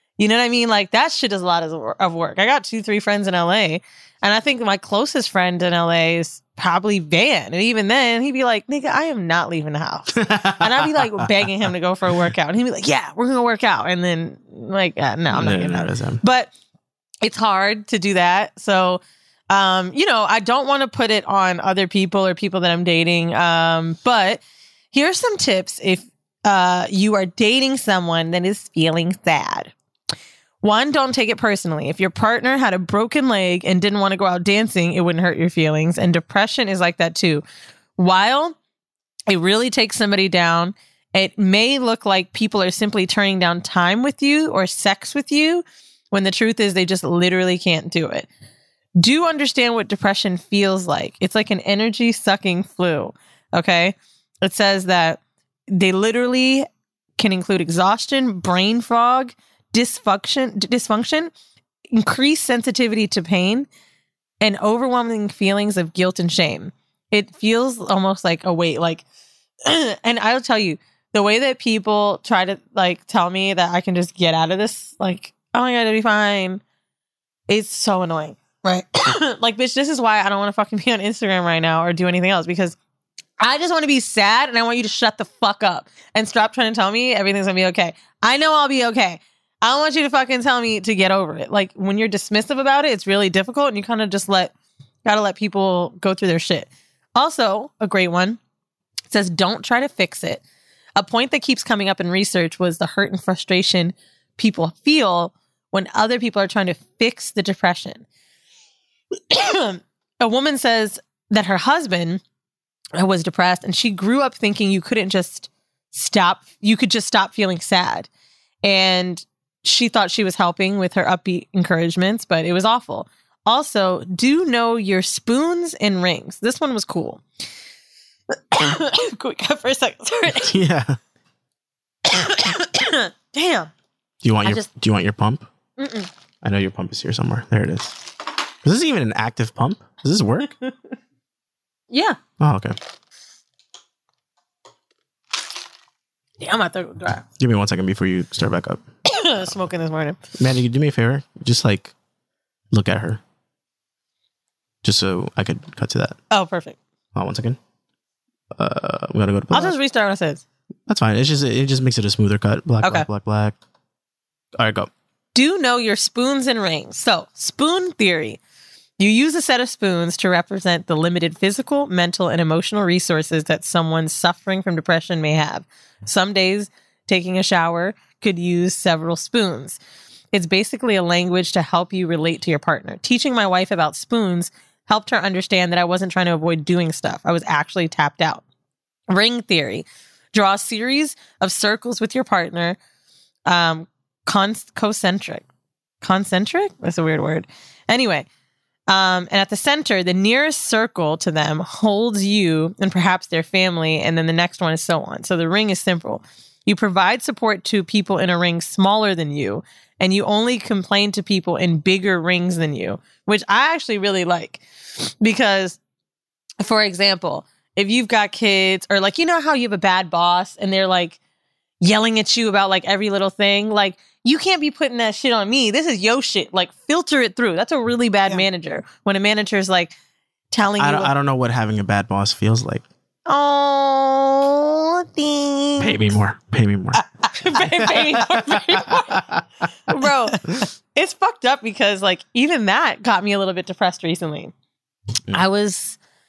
You know what I mean? Like that shit is a lot of, of work. I got two, three friends in LA, and I think my closest friend in LA is probably Van. And even then, he'd be like, "Nigga, I am not leaving the house," and I'd be like begging him to go for a workout, and he'd be like, "Yeah, we're gonna work out," and then like, uh, no, I'm not No, getting no, out. him. But it's hard to do that. So, um, you know, I don't want to put it on other people or people that I'm dating. Um, but here's some tips if uh, you are dating someone that is feeling sad. One, don't take it personally. If your partner had a broken leg and didn't want to go out dancing, it wouldn't hurt your feelings. And depression is like that too. While it really takes somebody down, it may look like people are simply turning down time with you or sex with you when the truth is they just literally can't do it. Do understand what depression feels like. It's like an energy sucking flu. Okay. It says that they literally can include exhaustion, brain fog, dysfunction, dysfunction, increased sensitivity to pain, and overwhelming feelings of guilt and shame. It feels almost like a weight, like, and I'll tell you, the way that people try to like tell me that I can just get out of this, like, oh my god, it'll be fine. It's so annoying. right. like, bitch, this is why I don't want to fucking be on Instagram right now or do anything else because I just want to be sad and I want you to shut the fuck up and stop trying to tell me everything's gonna be okay. I know I'll be okay. I don't want you to fucking tell me to get over it. Like when you're dismissive about it, it's really difficult and you kind of just let gotta let people go through their shit. Also, a great one says don't try to fix it. A point that keeps coming up in research was the hurt and frustration people feel when other people are trying to fix the depression. a woman says that her husband was depressed and she grew up thinking you couldn't just stop you could just stop feeling sad and she thought she was helping with her upbeat encouragements but it was awful also do know your spoons and rings this one was cool quick for a second sorry yeah. damn Do you want I your just- Do you want your pump? Mm-mm. I know your pump is here somewhere. There it is. Is this even an active pump? Does this work? yeah Oh, okay. damn my throat dry Give me one second before you start back up. smoking this morning Mandy, you do me a favor. Just like look at her, just so I could cut to that. oh perfect Hold on one second. Uh, we gotta go to black. i'll just restart what i said That's fine. It's just it just makes it a smoother cut. Black, Okay. black, black, black. All right, go. do know your spoons and rings. So, spoon theory. You use a set of spoons to represent the limited physical, mental, and emotional resources that someone suffering from depression may have. Some days, taking a shower could use several spoons. It's basically a language to help you relate to your partner. Teaching my wife about spoons helped her understand that I wasn't trying to avoid doing stuff, I was actually tapped out. Ring theory draw a series of circles with your partner, um, con- concentric. Concentric? That's a weird word. Anyway, um, and at the center, the nearest circle to them holds you and perhaps their family, and then the next one is so on. So the ring is simple. You provide support to people in a ring smaller than you, and you only complain to people in bigger rings than you, which I actually really like because, for example, if you've got kids or like, you know how you have a bad boss and they're like, yelling at you about like every little thing. Like you can't be putting that shit on me. This is yo shit. Like filter it through. That's a really bad Yeah. manager. When a manager is like telling I you, don't, I don't know what having a bad boss feels like. Oh, thanks. Pay me more. Pay me more. Pay- pay me more, pay me more. Bro, it's fucked up because like even that got me a little bit depressed recently. Mm. I was